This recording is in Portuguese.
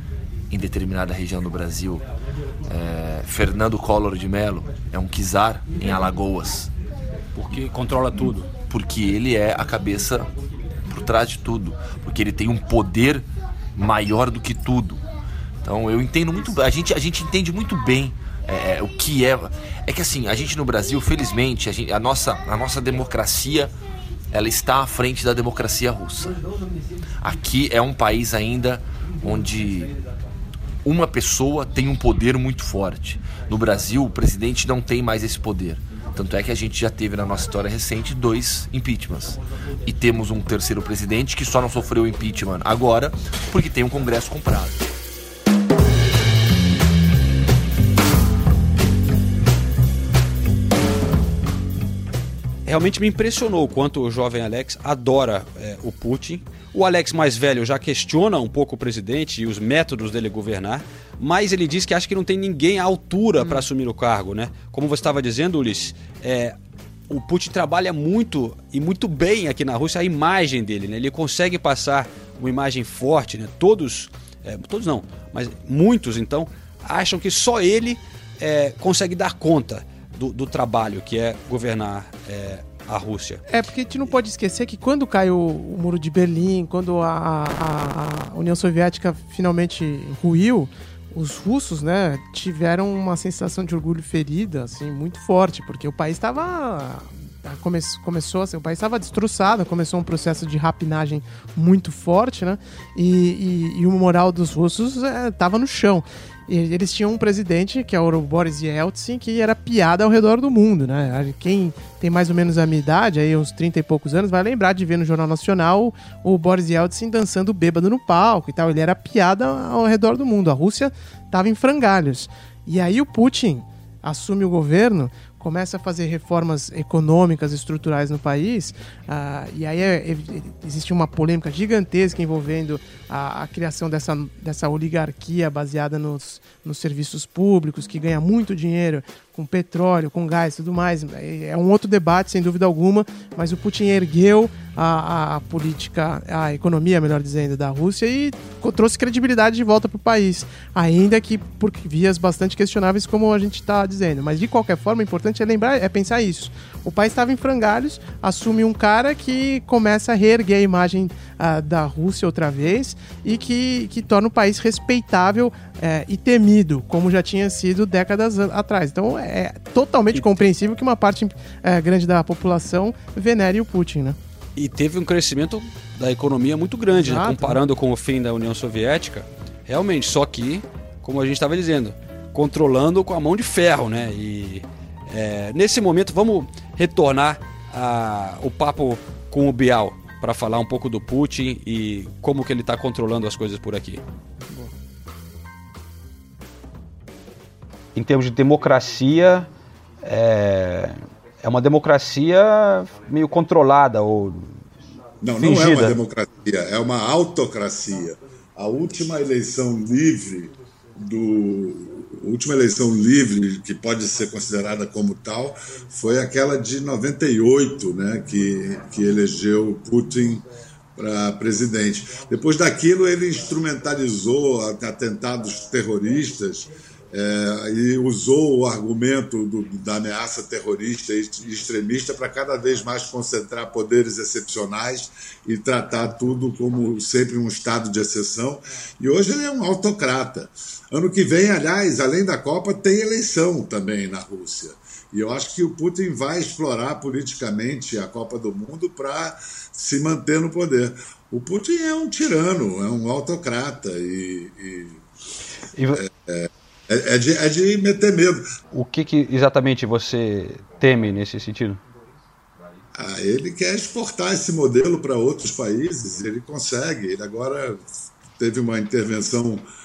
em determinada região do Brasil. É, Fernando Collor de Mello é um quizar em Alagoas. Porque controla tudo. Porque ele é a cabeça por trás de tudo. Porque ele tem um poder maior do que tudo. Então eu entendo muito. A gente, a gente entende muito bem é, é, o que é. É que assim, a gente no Brasil, felizmente, a, gente- a nossa, a nossa democracia ela está à frente da democracia russa. Aqui é um país ainda onde uma pessoa tem um poder muito forte. No Brasil, o presidente não tem mais esse poder. Tanto é que a gente já teve na nossa história recente dois impeachments. E temos um terceiro presidente que só não sofreu impeachment agora porque tem um Congresso comprado. Realmente me impressionou o quanto o jovem Alex adora é, o Putin. O Alex mais velho já questiona um pouco o presidente e os métodos dele governar, mas ele diz que acha que não tem ninguém à altura para assumir o cargo, né? Como você estava dizendo, Ulisses, é, o Putin trabalha muito e muito bem aqui na Rússia a imagem dele, né? Ele consegue passar uma imagem forte, né? Todos, é, todos não, mas muitos então acham que só ele é, consegue dar conta do, do trabalho que é governar é, a Rússia. É, porque a gente não pode esquecer que quando caiu o muro de Berlim, quando a, a- a União Soviética finalmente ruiu, os russos, né, tiveram uma sensação de orgulho ferida, assim, muito forte, porque o país estava come, começou, assim, o país estava destroçado, começou um processo de rapinagem muito forte, né? E, e, e o moral dos russos estava no chão. E eles tinham um presidente, que é o Boris Yeltsin, que era piada ao redor do mundo, né? Quem tem mais ou menos a minha idade, aí uns 30 e poucos anos, vai lembrar de ver no Jornal Nacional o Boris Yeltsin dançando bêbado no palco e tal. Ele era piada ao redor do mundo. A Rússia estava em frangalhos. E aí o Putin assume o governo começa a fazer reformas econômicas, estruturais no país, uh, e aí é, é, existe uma polêmica gigantesca envolvendo a, a, criação dessa, dessa oligarquia baseada nos, nos serviços públicos, que ganha muito dinheiro com petróleo, com gás e tudo mais. É, é um outro debate, sem dúvida alguma, mas o Putin ergueu a, a política, a economia, melhor dizendo, da Rússia e trouxe credibilidade de volta para o país, ainda que por vias bastante questionáveis, como a gente está dizendo. Mas de qualquer forma, o importante é lembrar, é pensar isso. O país estava em frangalhos, assume um cara que começa a reerguer a imagem uh, da Rússia outra vez e que, que torna o país respeitável é, e temido, como já tinha sido décadas atrás. Então é totalmente compreensível que uma parte é, grande da população venere o Putin, né? E teve um crescimento da economia muito grande, né? comparando com o fim da União Soviética. Realmente, só que, como a gente estava dizendo, controlando com a mão de ferro, né? E é, nesse momento, vamos retornar a, o papo com o Bial para falar um pouco do Putin e como que ele está controlando as coisas por aqui. Em termos de democracia, é, é uma democracia meio controlada ou não, fingida. não é uma democracia, é uma autocracia. A última eleição livre do última eleição livre que pode ser considerada como tal foi aquela de 98, né, que que elegeu Putin para presidente. Depois daquilo ele instrumentalizou atentados terroristas é, e usou o argumento do, da ameaça terrorista e extremista para cada vez mais concentrar poderes excepcionais e tratar tudo como sempre um estado de exceção. E hoje ele é um autocrata. Ano que vem, aliás, além da Copa, tem eleição também na Rússia. E eu acho que o Putin vai explorar politicamente a Copa do Mundo para se manter no poder. O Putin é um tirano, é um autocrata e, e, e... É, é, é, de, é de meter medo. O que, que exatamente você teme nesse sentido? Ah, ele quer exportar esse modelo para outros países, ele consegue. Ele agora teve uma intervenção